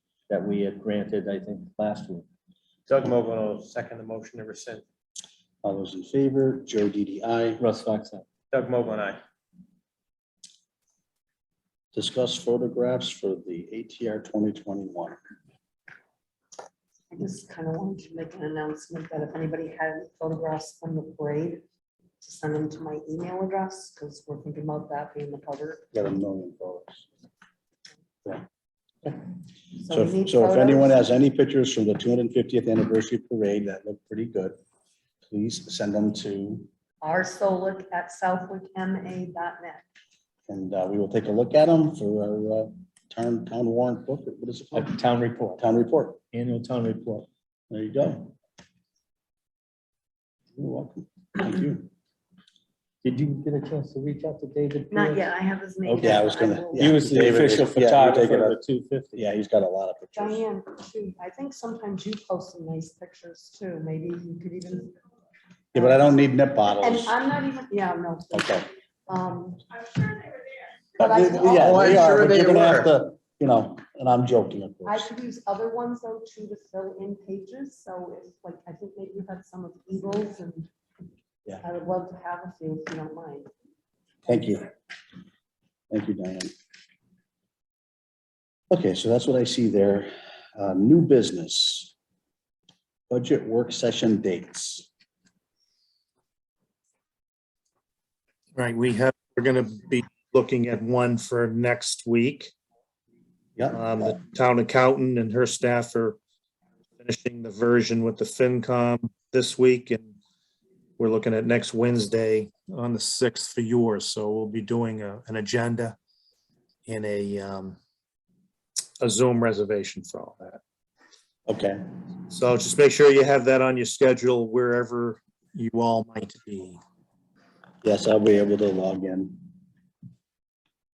that we had granted, I think, last week. Doug Mogul will second the motion to rescind. All those in favor, Joe DDI. Russ Fox, aye. Doug Mogul and I. Discuss photographs for the ATR 2021. I just kind of wanted to make an announcement that if anybody had any photographs from the parade, to send them to my email address, because we're thinking about that being the cover. Got a million photos. we So need if- so if anyone photos. has any pictures from the 250th anniversary parade that look pretty good, please send them to, rsolik@southwickma.net. and uh, we will take a look at them for our uh, town, town warrant book. What is it Uh, called? Town report, Town report. annual town report. There you go. You're welcome. Thank you. Did you get a chance to reach out to David? Not Pierce? yet, I have his name. Okay, I was gonna- will- He was the David, official yeah, you take it up. photographer of the two fifty. Yeah, he's got a lot of pictures. Diane, too, I think sometimes you post some nice pictures too, maybe you could even. Yeah, but I don't need nip And bottles. I'm not even, yeah, no. Okay. Um, But But I we- can we- also- Yeah, Oh, I'm we sure are, but they you're gonna have were. to, you know, and I'm joking, of I course. could use other ones though too to fill in pages, so if, like, I think maybe you have some of Eagles and Yeah. I would love to have a few if you don't mind. Thank you. Thank you, Diane. Okay, so that's what I see there. Uh, New business. Budget work session dates. Right, we have, we're gonna be looking at one for next week. Um, Yeah, the town accountant and her staff are finishing the version with the FinCom this week and we're looking at next Wednesday on the sixth for yours, so we'll be doing a, an agenda in a, um, a Zoom reservation for all that. okay, So just make sure you have that on your schedule wherever you all might be. yes, I'll be able to log in.